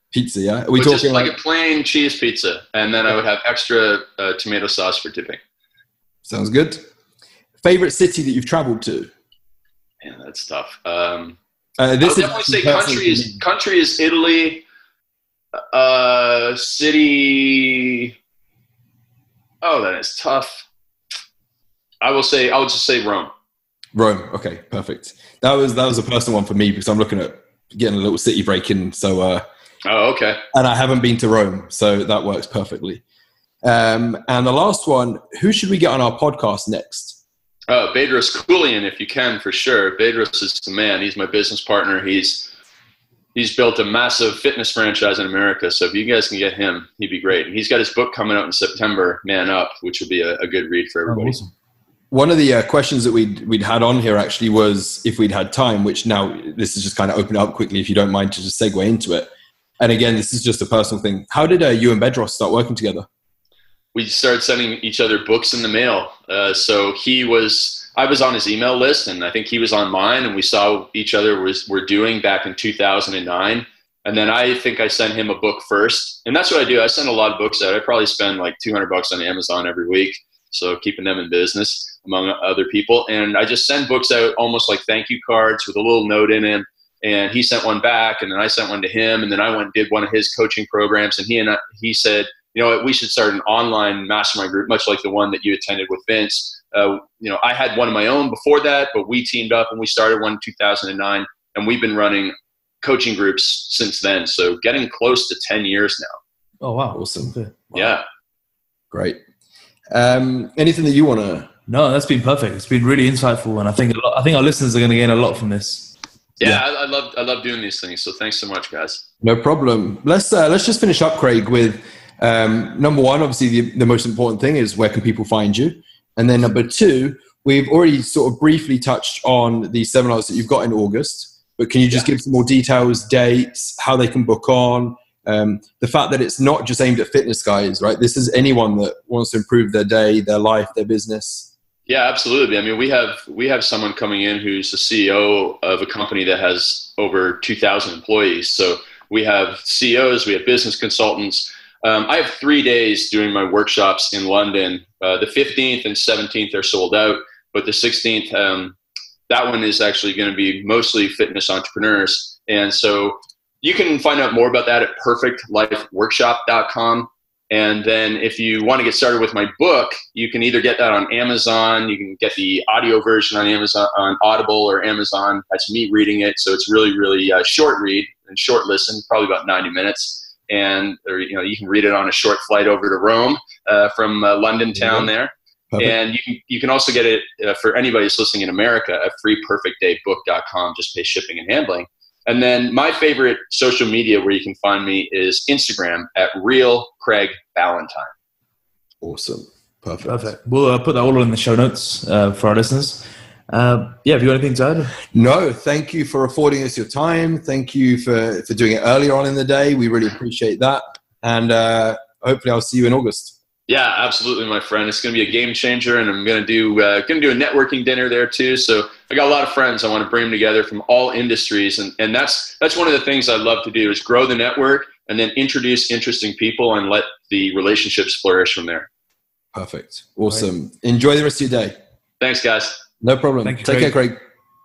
pizza? Yeah, are we But just talking like, like? a plain cheese pizza, and then I would have extra uh, tomato sauce for dipping. Sounds good. Favorite city that you've traveled to? Yeah, that's tough. Um, Uh, I would definitely say country is country is Italy. Uh, city. Oh, that is tough. I will say I would just say Rome. Rome. Okay, perfect. That was that was a personal one for me because I'm looking at getting a little city break in. So uh, Oh, okay. and I haven't been to Rome, so that works perfectly. Um, and the last one, who should we get on our podcast next? Uh, Bedros Keuilian, if you can, for sure. Bedros is the man. He's my business partner. He's he's built a massive fitness franchise in America. So if you guys can get him, he'd be great. And he's got his book coming out in September, Man Up, which would be a, a good read for everybody. awesome. One of the uh, questions that we'd we'd had on here actually was if we'd had time, which now this is just kind of open up quickly if you don't mind to just segue into it. And again, this is just a personal thing. How did uh, you and Bedros start working together? We started sending each other books in the mail. Uh, so he was, I was on his email list, and I think he was on mine, and we saw each other was were doing back in 2009. And then I think I sent him a book first, and that's what I do. I send a lot of books out. I probably spend like 200 bucks on Amazon every week, so keeping them in business among other people. And I just send books out almost like thank you cards with a little note in it. And he sent one back, and then I sent one to him, and then I went and did one of his coaching programs. And he and I, he said, you know what, we should start an online mastermind group, much like the one that you attended with Vince. Uh, you know, I had one of my own before that, but we teamed up and we started one in 2009, and we've been running coaching groups since then. So getting close to 10 years now. Oh wow, Awesome. Okay. Yeah. Great. Um, anything that you want to? No, that's been perfect. It's been really insightful, and I think a lot, I think our listeners are going to gain a lot from this. Yeah, Yeah. I, I love I love doing these things. So thanks so much, guys. No problem. Let's uh, let's just finish up, Craig, with um, number one. Obviously, the, the most important thing is where can people find you, and then number two, we've already sort of briefly touched on the seminars that you've got in August. But can you just give some more details, dates, how they can book on? Um, the fact that it's not just aimed at fitness guys, right? This is anyone that wants to improve their day, their life, their business. Yeah, absolutely. I mean, we have we have someone coming in who's the CEO of a company that has over 2,000 employees. So we have CEOs, we have business consultants. Um, I have three days doing my workshops in London. Uh, the 15th and 17th are sold out, but the 16th, um, that one is actually going to be mostly fitness entrepreneurs. And so you can find out more about that at perfectlifeworkshop.com. And then if you want to get started with my book, you can either get that on Amazon, you can get the audio version on Amazon, on Audible or Amazon. That's me reading it, so it's really, really uh, short read and short listen, probably about 90 minutes. And or, you know, you can read it on a short flight over to Rome uh, from uh, London town there. Perfect. And you can, you can also get it uh, for anybody who's listening in America at freeperfectdaybook.com. Just pay shipping and handling. And then my favorite social media where you can find me is Instagram at real Craig Ballantyne. Awesome. Perfect. Perfect. We'll uh, put that all in the show notes uh, for our listeners. Uh, yeah, have you got anything to add? No, thank you for affording us your time. Thank you for, for doing it earlier on in the day. We really appreciate that. and uh, hopefully I'll see you in August. Yeah, absolutely, my friend. It's going to be a game changer, and I'm going to do uh, going to do a networking dinner there too. So I got a lot of friends. I want to bring them together from all industries, and and that's that's one of the things I love to do is grow the network and then introduce interesting people and let the relationships flourish from there. Perfect. Awesome. Enjoy the rest of your day. Thanks, guys. No problem. Thank you, Take Craig. care, Craig.